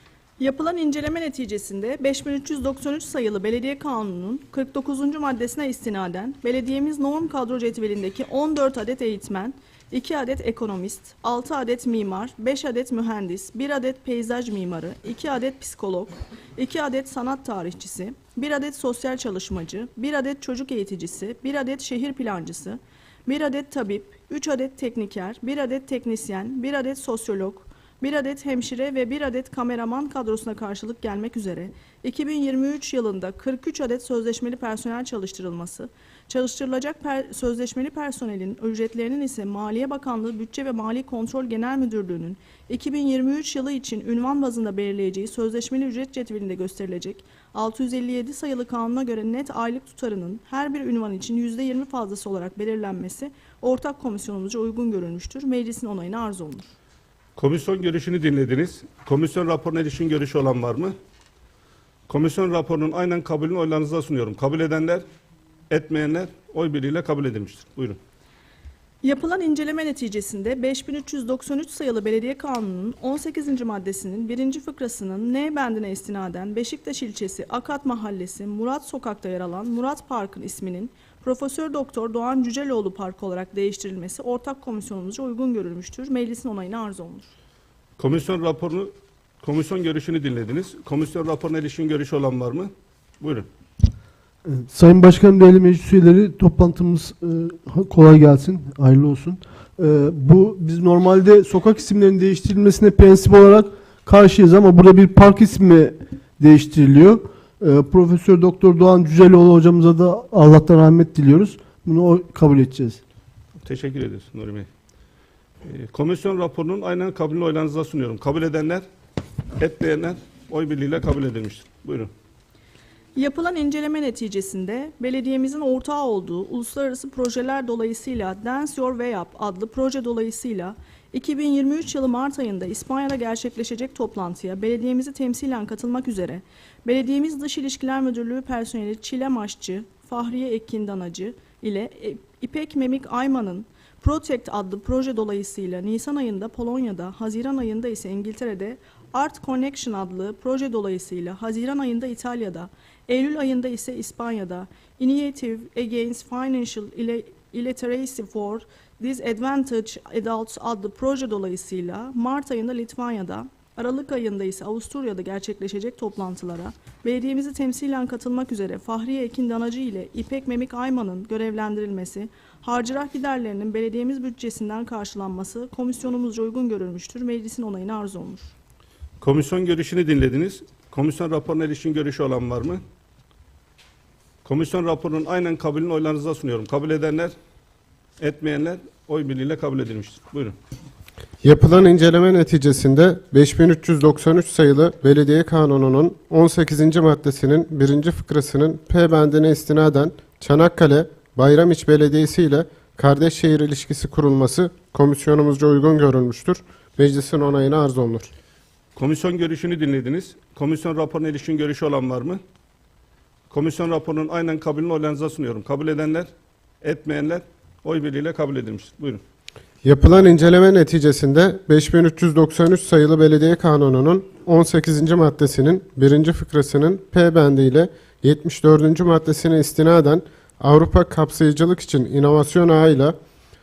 Yapılan inceleme neticesinde 5393 sayılı Belediye Kanunu'nun 49. maddesine istinaden belediyemiz norm kadro cetvelindeki 14 adet eğitmen, 2 adet ekonomist, 6 adet mimar, 5 adet mühendis, 1 adet peyzaj mimarı, 2 adet psikolog, 2 adet sanat tarihçisi, 1 adet sosyal çalışmacı, 1 adet çocuk eğiticisi, 1 adet şehir plancısı, 1 adet tabip, 3 adet tekniker, 1 adet teknisyen, 1 adet sosyolog, 1 adet hemşire ve 1 adet kameraman kadrosuna karşılık gelmek üzere 2023 yılında 43 adet sözleşmeli personel çalıştırılması, çalıştırılacak per- sözleşmeli personelin ücretlerinin ise Maliye Bakanlığı Bütçe ve Mali Kontrol Genel Müdürlüğü'nün 2023 yılı için ünvan bazında belirleyeceği sözleşmeli ücret cetvelinde gösterilecek 657 sayılı kanuna göre net aylık tutarının her bir ünvan için %20 fazlası olarak belirlenmesi ortak komisyonumuzca uygun görülmüştür. Meclisin onayına arz olunur. Komisyon görüşünü dinlediniz. Komisyon raporuna ilişkin görüşü olan var mı? Komisyon raporunun aynen kabulünü oylarınıza sunuyorum. Kabul edenler, etmeyenler oy birliğiyle kabul edilmiştir. Buyurun. Yapılan inceleme neticesinde 5393 sayılı Belediye Kanunu'nun 18. maddesinin 1. fıkrasının N bendine istinaden Beşiktaş ilçesi Akat Mahallesi Murat Sokak'ta yer alan Murat Park'ın isminin Profesör Doktor Doğan Cüceloğlu Park olarak değiştirilmesi ortak komisyonumuzca uygun görülmüştür. Meclisin onayına arz olunur. Komisyon raporunu, komisyon görüşünü dinlediniz. Komisyon raporuna ilişkin görüşü olan var mı? Buyurun. Sayın Başkanım, değerli meclis üyeleri toplantımız e, kolay gelsin, hayırlı olsun. E, bu biz normalde sokak isimlerinin değiştirilmesine prensip olarak karşıyız ama burada bir park ismi değiştiriliyor. E, Profesör Doktor Doğan Cüceloğlu hocamıza da Allah'tan rahmet diliyoruz. Bunu kabul edeceğiz. Teşekkür ederiz Nuri Bey. Komisyon raporunun aynen kabulünü oylarınıza sunuyorum. Kabul edenler, etmeyenler oy birliğiyle kabul edilmiştir. Buyurun. Yapılan inceleme neticesinde belediyemizin ortağı olduğu uluslararası projeler dolayısıyla Dance Your Way Up adlı proje dolayısıyla 2023 yılı Mart ayında İspanya'da gerçekleşecek toplantıya belediyemizi temsilen katılmak üzere Belediyemiz Dış İlişkiler Müdürlüğü personeli Çilem Aşçı, Fahriye Ekin Danacı ile e, İpek Memik Ayman'ın Protect adlı proje dolayısıyla Nisan ayında Polonya'da, Haziran ayında ise İngiltere'de Art Connection adlı proje dolayısıyla Haziran ayında İtalya'da, Eylül ayında ise İspanya'da Initiative Against Financial Illiteracy for Disadvantaged Adults adlı proje dolayısıyla Mart ayında Litvanya'da, Aralık ayında ise Avusturya'da gerçekleşecek toplantılara belediyemizi temsilen katılmak üzere Fahriye Ekin Danacı ile İpek Memik Ayman'ın görevlendirilmesi, harcırah giderlerinin belediyemiz bütçesinden karşılanması komisyonumuzca uygun görülmüştür. Meclisin onayını arz olunur. Komisyon görüşünü dinlediniz. Komisyon raporuna ilişkin görüşü olan var mı? Komisyon raporunun aynen kabulünü oylarınıza sunuyorum. Kabul edenler, etmeyenler oy birliğiyle kabul edilmiştir. Buyurun. Yapılan inceleme neticesinde 5393 sayılı Belediye Kanunu'nun 18. maddesinin 1. fıkrasının P bendine istinaden Çanakkale Bayramiç Belediyesi ile kardeş şehir ilişkisi kurulması komisyonumuzca uygun görülmüştür. Meclisin onayına arz olunur. Komisyon görüşünü dinlediniz. Komisyon raporuna ilişkin görüşü olan var mı? Komisyon raporunun aynen kabulünü oylarınıza sunuyorum. Kabul edenler, etmeyenler oy birliğiyle kabul edilmiştir. Buyurun. Yapılan inceleme neticesinde 5393 sayılı Belediye Kanunu'nun 18. maddesinin 1. fıkrasının P bendiyle 74. maddesine istinaden Avrupa Kapsayıcılık için İnovasyon Ağı'yla